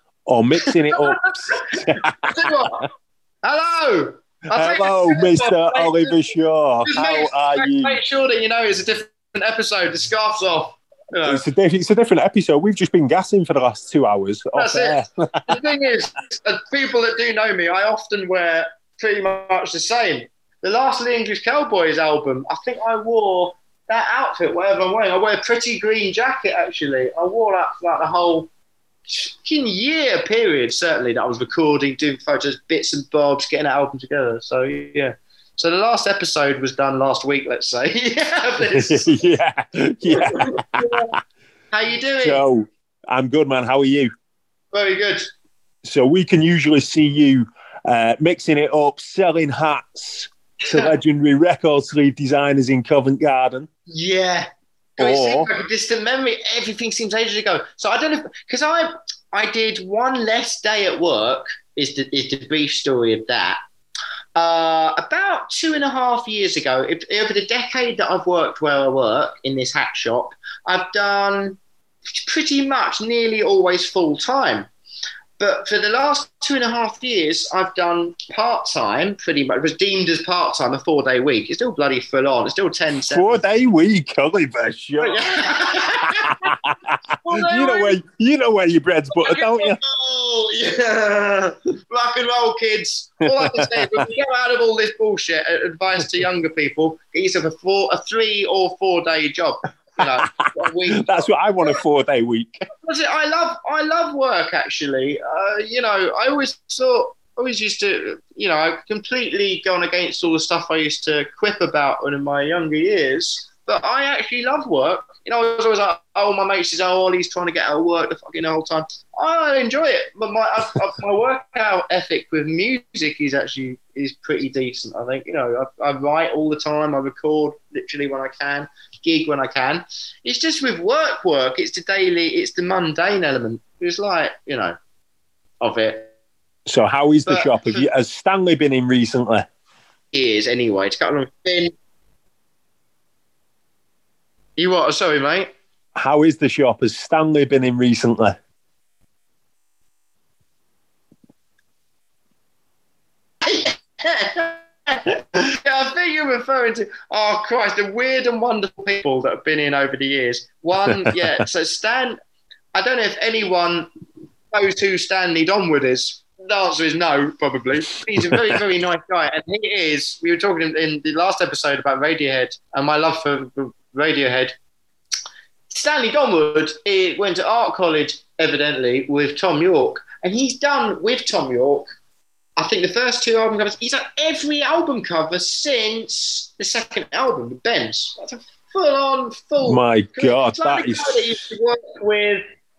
or mixing it up. Hello. Hello, Mr. Oliver Shaw. How are you? Make sure that you know it's a different episode. The scarf's off. You know. It's a, diff- it's a different episode. We've just been gassing for the last two hours. That's it. the thing is, uh, people that do know me, I often wear pretty much the same. The last Lee English Cowboys album, I think I wore that outfit, whatever I'm wearing. I wear a pretty green jacket, actually. I wore that for like the whole fucking year period, certainly, that I was recording, doing photos, bits and bobs, getting that album together. So, yeah. So the last episode was done last week, let's say. yeah, yeah, yeah. How you doing? So, I'm good, man. How are you? Very good. So we can usually see you uh, mixing it up, selling hats to legendary record sleeve designers in Covent Garden. Yeah. It seems like a distant memory. Everything seems ages ago. So I don't know because I I did one less day at work. Is the is the brief story of that. Uh, about two and a half years ago, if, over the decade that I've worked where I work in this hat shop, I've done pretty much nearly always full time. But for the last two and a half years, I've done part time, pretty much. It was deemed as part time, a four day week. It's still bloody full on. It's still 10 seven. Four day week, Oliver you know where you know where your bread's butter, don't you? Yeah. Rock and roll, kids. All I can say is, when we get out of all this bullshit, advice to younger people: get yourself a four, a three or four day job. You know, week. That's what I want a four day week. I love, I love work. Actually, uh, you know, I always thought, I always used to, you know, I completely gone against all the stuff I used to quip about in my younger years. But I actually love work. You know, I was always like, oh, my mate says, oh, Ollie's trying to get out of work the fucking whole time. I enjoy it, but my I, I, my workout ethic with music is actually is pretty decent. I think you know I, I write all the time. I record literally when I can, gig when I can. It's just with work, work. It's the daily, it's the mundane element. It's like you know, of it So how is the shop? Have you, has Stanley been in recently? He is anyway. To cut along thin. You what? Sorry, mate. How is the shop? Has Stanley been in recently? Yeah, I think you're referring to. Oh Christ, the weird and wonderful people that have been in over the years. One, yeah. So Stan, I don't know if anyone knows who Stanley Donwood is. The answer is no, probably. He's a very, very nice guy, and he is. We were talking in, the last episode about Radiohead and my love for Radiohead. Stanley Donwood went to art college, evidently, with Thom Yorke, and he's done with Thom Yorke I think the first two album covers, he's done every album cover since the second album, with Bends. That's a full on, full. My God, that guy that used to work with.